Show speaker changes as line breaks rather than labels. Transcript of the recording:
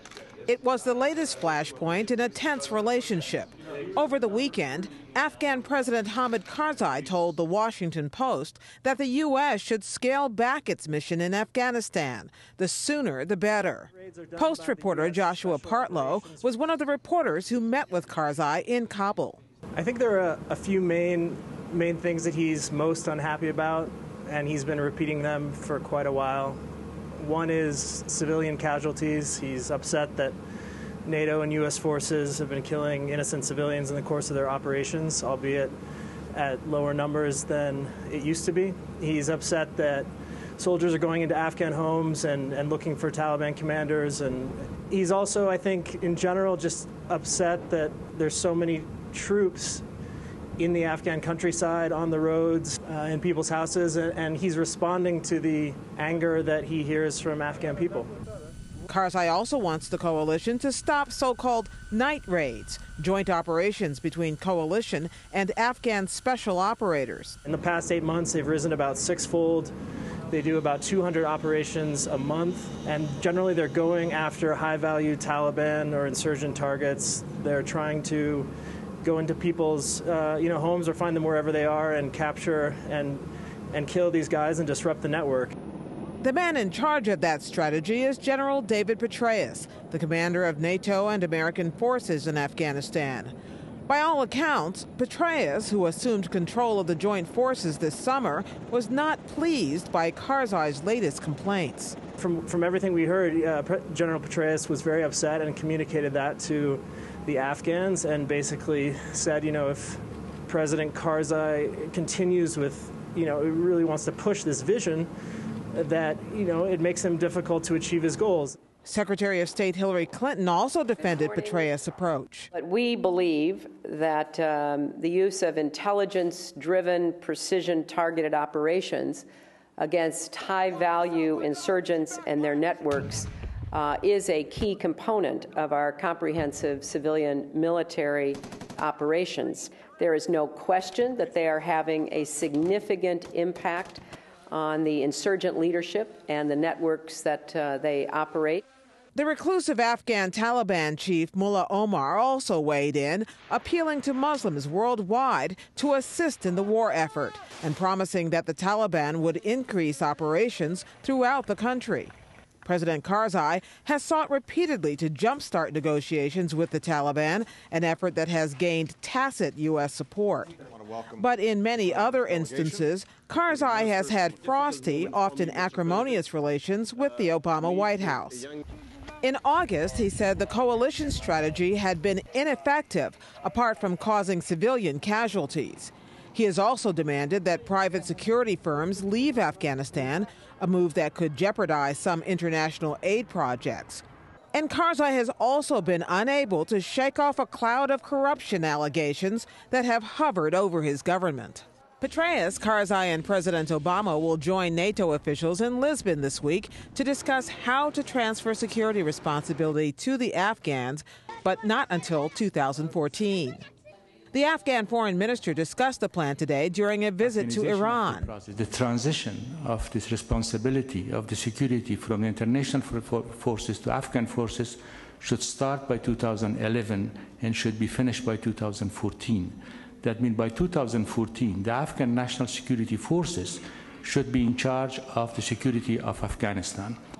It was the latest flashpoint in a tense relationship. Over the weekend, Afghan President Hamid Karzai told the Washington Post that the U.S. should scale back its mission in Afghanistan. The sooner, the better. Post reporter Joshua Partlow was one of the reporters who met with Karzai in Kabul.
I think there are a, few main main things that he's most unhappy about, and he's been repeating them for quite a while. One is civilian casualties. He's upset that NATO and U.S. forces have been killing innocent civilians in the course of their operations, albeit at lower numbers than it used to be. He's upset that soldiers are going into Afghan homes and, and looking for Taliban commanders. And he's also, I think, in general, just upset that there's so many troops in the Afghan countryside, on the roads, uh, in people's houses, and, and he's responding to the anger that he hears from Afghan people.
Karzai also wants the coalition to stop so called night raids, joint operations between coalition and Afghan special operators.
In the past eight months, they've risen about sixfold. They do about 200 operations a month, and generally they're going after high value Taliban or insurgent targets. They're trying to go into people's uh, you know homes or find them wherever they are and capture and and kill these guys and disrupt the network.
The man in charge of that strategy is General David Petraeus, the commander of NATO and American forces in Afghanistan. By all accounts, Petraeus, who assumed control of the joint forces this summer, was not pleased by Karzai's latest complaints.
From, from everything we heard, uh, General Petraeus was very upset and communicated that to the Afghans and basically said, you know, if President Karzai continues with, you know, really wants to push this vision, that, you know, it makes him difficult to achieve his goals.
Secretary of State Hillary Clinton also defended Petraeus' approach.
But we believe that um, the use of intelligence driven, precision targeted operations against high value insurgents and their networks uh, is a key component of our comprehensive civilian military operations. There is no question that they are having a significant impact on the insurgent leadership and the networks that uh, they operate.
The reclusive Afghan Taliban chief Mullah Omar also weighed in, appealing to Muslims worldwide to assist in the war effort and promising that the Taliban would increase operations throughout the country. President Karzai has sought repeatedly to jumpstart negotiations with the Taliban, an effort that has gained tacit U.S. support. But in many other instances, Karzai has had frosty, often acrimonious relations with the Obama White House. In August, he said the coalition strategy had been ineffective, apart from causing civilian casualties. He has also demanded that private security firms leave Afghanistan, a move that could jeopardize some international aid projects. And Karzai has also been unable to shake off a cloud of corruption allegations that have hovered over his government. Petraeus, Karzai, and President Obama will join NATO officials in Lisbon this week to discuss how to transfer security responsibility to the Afghans, but not until 2014. The Afghan foreign minister discussed the plan today during a visit to Iran.
The, the, transition of this responsibility of the security from the international forces to Afghan forces should start by 2011 and should be finished by 2014. That means by 2014, the Afghan National Security Forces should be in charge of the security of Afghanistan.